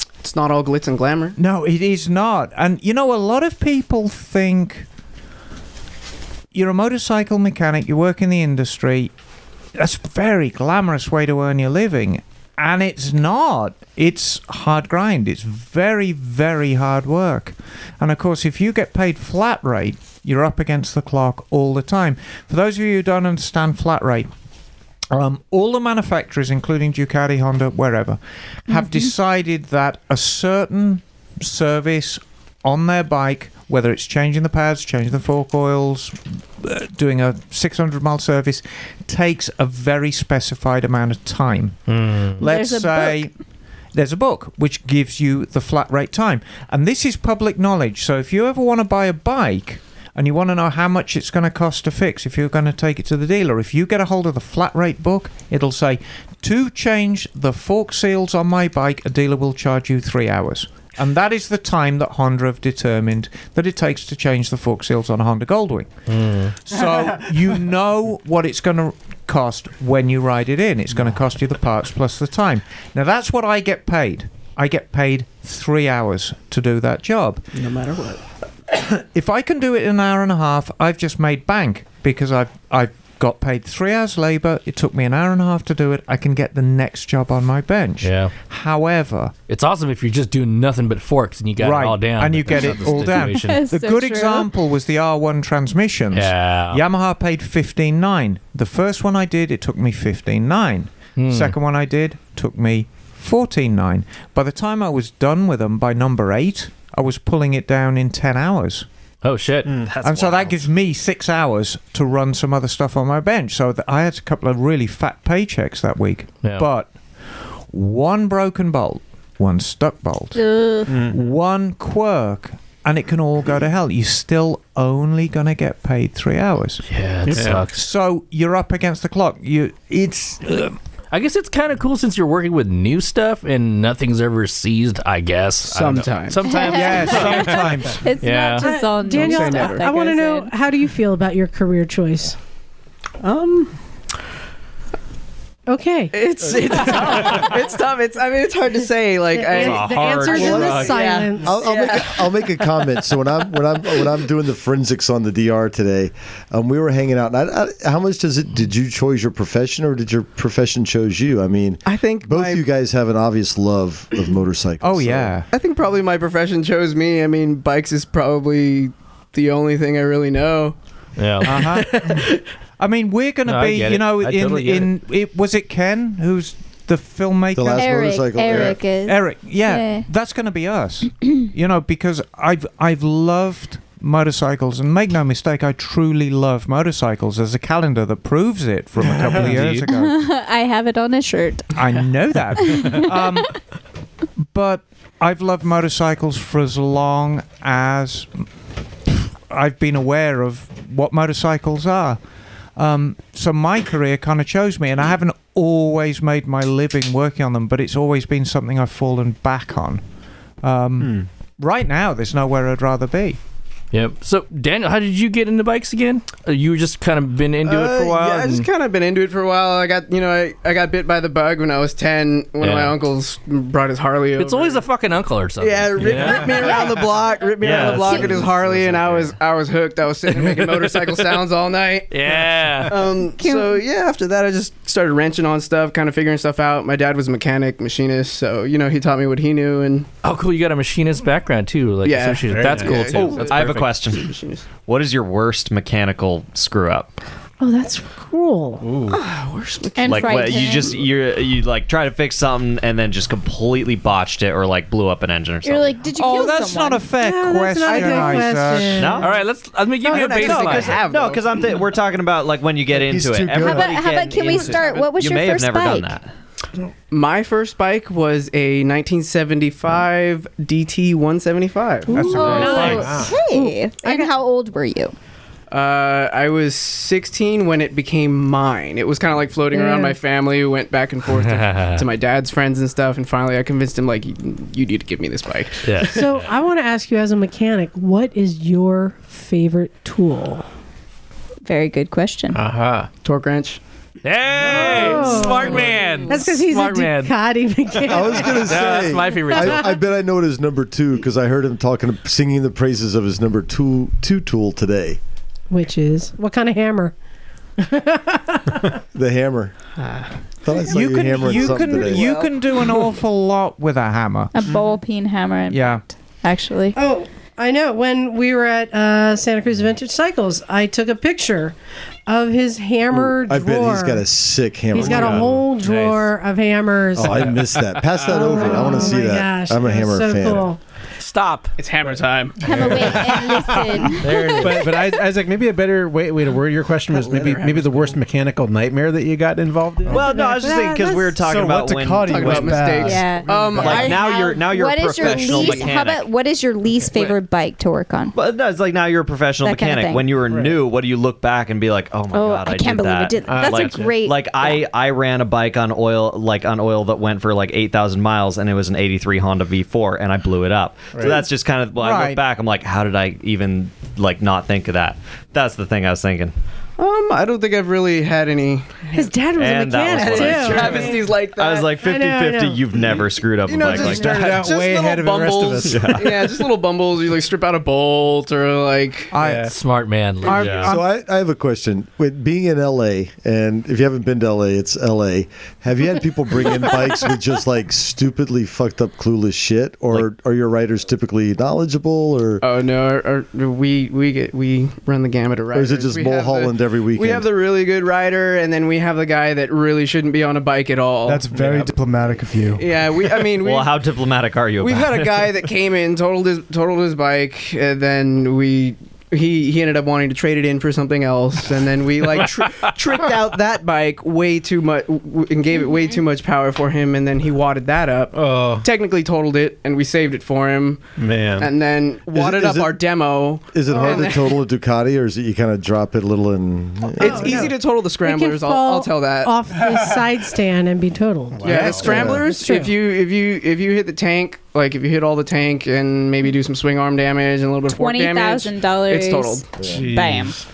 it's not all glitz and glamour. No, it is not. And you know, a lot of people think you're a motorcycle mechanic, you work in the industry. That's a very glamorous way to earn your living. And it's not. It's hard grind. It's very, very hard work. And of course, if you get paid flat rate, you're up against the clock all the time. For those of you who don't understand flat rate, um, all the manufacturers, including Ducati, Honda, wherever, Mm-hmm. have decided that a certain service on their bike, whether it's changing the pads, changing the fork oils, uh, doing a 600 mile service, takes a very specified amount of time. Let's There's a say there's a book which gives you the flat rate time. And this is public knowledge. So if you ever want to buy a bike and you want to know how much it's going to cost to fix, if you're going to take it to the dealer, if you get a hold of the flat rate book, it'll say, to change the fork seals on my bike, a dealer will charge you three hours. And that is the time that Honda have determined that it takes to change the fork seals on a Honda Goldwing. Hmm. So you know what it's going to cost when you ride it in. It's going to cost you the parts plus the time. Now that's what I get paid. I get paid three hours to do that job. No matter what. If I can do it in an hour and a half, I've just made bank because I've I've got paid three hours labor. It took me an hour and a half to do it. I can get the next job on my bench. Yeah. However, It's awesome if you're just doing nothing but forks and you got right, it all down. and but you that's get not it the all down. the situation. good example was the R1 transmissions. Yeah. Yamaha paid fifteen nine. The first one I did, it took me fifteen nine. Hmm. Second one I did took me fourteen nine. By the time I was done with them, by number eight, I was pulling it down in ten hours. Oh shit. That's and so that gives me six hours to run some other stuff on my bench. So th- I had a couple of really fat paychecks that week. Yeah. But one broken bolt, one stuck bolt, Mm. one quirk, and it can all go to hell. You're still only going to get paid three hours. Yeah, it sucks. So you're up against the clock. You, it's. I guess it's kind of cool since you're working with new stuff and nothing's ever seized. I guess I don't know. Sometimes. sometimes, Yes, sometimes. It's not just all new Daniel, stuff that I, want goes to know in. how do you feel about your career choice? Um. Okay. It's it's tough. It's tough. It's I mean it's hard to say. Like The I, an- It's a the hard answer's in the slug. silence. I'll, I'll, make a, I'll make a comment. So when I'm when I'm when I'm doing the forensics on the DR today, um, we were hanging out. And I, I, how much does it? Did you choose your profession, or did your profession chose you? I mean, I think both you guys have an obvious love of motorcycles. Oh, yeah, I think probably my profession chose me. I mean, bikes is probably the only thing I really know. Yeah. Uh-huh. I mean, we're going to No, I be, get you it. know, I in totally get in it. was it Ken who's the filmmaker? The last Eric- motorcycle, Eric Eric. is. Eric, yeah, Yeah. that's going to be us. you know, because I've I've loved motorcycles, and make no mistake, I truly love motorcycles. There's a calendar that proves it from a couple of years Indeed. ago. I have it on a shirt. I know that. um, but I've loved motorcycles for as long as I've been aware of what motorcycles are. Um, so my career kind of chose me, and I haven't always made my living working on them, but it's always been something I've fallen back on. Um, Right now, there's nowhere I'd rather be. Yep. So Daniel, how did you get into bikes again? Uh, You were just kind of been into it for a Uh, while. Yeah, I just and- kind of been into it for a while. I got you know I, I got bit by the bug when I was ten. One of my Yeah. uncles brought his Harley. It's over. always a fucking uncle or something. Yeah, rip, you know? rip me around the block, rip me Yeah, around the block that's- with his Harley, and I was I was hooked. I was sitting there making motorcycle sounds all night. Yeah. Um. So yeah, after that, I just started wrenching on stuff, kind of figuring stuff out. My dad was a mechanic, machinist, so you know he taught me what he knew, and Oh, cool! You got a machinist background too. Like, Yeah. associated. Very that's nice. cool Yeah, too. yeah. That's Oh, I have a perfect. question. What is your worst mechanical screw up? Oh, that's cruel. Ah, And like fried what, you chicken. just you you like try to fix something and then just completely botched it or like blew up an engine or something. You're like, did you Oh, kill that's someone? not a fair No, that's question, not a good Isaac. question. No. All right, let's. Let me give you a baseline. No, because I'm th- we're talking about like when you get He's into it. too good. How Everybody about- how about can we into it. start? What was you your may first have never bike? done that. my first bike was a 1975 DT 175. That's a great Oh, okay. And how old were you? Uh, I was 16 when it became mine. It was kind of like floating around Yeah. my family. We went back and forth to, to my dad's friends and stuff, and finally I convinced him like, you you need to give me this bike. Yeah. So I want to ask you, as a mechanic, what is your favorite tool? Very good question. Uh huh. Torque wrench. Hey, Oh. smart man. That's because he's smart a man. Ducati mechanic. I was gonna say that's my favorite too. I, I bet I know it is number two because I heard him talking, singing the praises of his number two two tool today, Which is what kind of hammer? the hammer. Ah. Ah. Thought I saw you, you can hammering you something can today. you can do an awful lot with a hammer. A ball peen hammer, in Yeah. fact, actually. Oh, I know. When we were at uh, Santa Cruz Vintage Cycles, I took a picture of his hammer I drawer. bet he's got a sick hammer. He's got Oh a whole drawer of hammers. Oh, I missed that. Pass that over. I want to see my that. gosh, I'm a that's hammer so fan. cool. Stop. It's hammer time. There it is. but, but I- Isaac, maybe a better way, way to word your question was maybe maybe the worst mechanical nightmare that you got involved in. Well, no, I was just thinking because we were talking So about what when Ducati talking was about bad. mistakes. Yeah. Um, like I now have- you're now you're what a is your professional least, mechanic. How about what is your least favorite bike to work on? But no, it's like now you're a professional That kinda mechanic. thing. when you were new, what do you look back and be like, oh my Oh, god, I I, can't did believe I that. did that. That's a like, great- Like I, I ran a bike on oil, like on oil that went for like eight thousand miles, and it was an '83 Honda V4, and I blew it up. Right. So that's just kind of. Well, I Right. look back, I'm like, how did I even like not think of that? That's the thing I was thinking. Um, I don't think I've really had any. His dad was And a that was mechanic what I too. chose. Travesties like that. I was like I know, I 50-50, know. You've never screwed up You a know, bike like just, that. Started out just way little ahead of the rest of bumbles. us. Yeah. just little bumbles. You like strip out a bolt or like. I Smart man. Yeah. So I, I have a question. With being in LA, and if you haven't been to LA, it's LA. Have you had people bring in bikes with just like stupidly fucked up, clueless shit, or are your riders typically knowledgeable, or Oh no! Our, our, we we get we run the gamut of or is riders. it just We have the- Mulholland every weekend? We have the really good rider, and then we have the guy that really shouldn't be on a bike at all. That's very diplomatic of you. yeah. We I mean we. well, how diplomatic are you? We've about had a it? guy that came in, totaled his totaled his bike, and then we he he ended up wanting to trade it in for something else, and then we like tr- tricked out that bike way too much w- and gave it way too much power for him, and then he wadded that up. Oh. Technically totaled it, and we saved it for him. Man. And Oh, then Is it- wadded is up it- our demo. Is it hard and to then- total a Ducati, or is it you kind of drop it a little and? Oh, It's easy to total the scramblers. I'll, I'll tell that. off the side stand and be totaled. Yeah, the scramblers. If you if you if you hit the tank, like if you hit all the tank and maybe do some swing arm damage and a little bit of fork damage, $20,000 It's totaled. Yeah. Bam.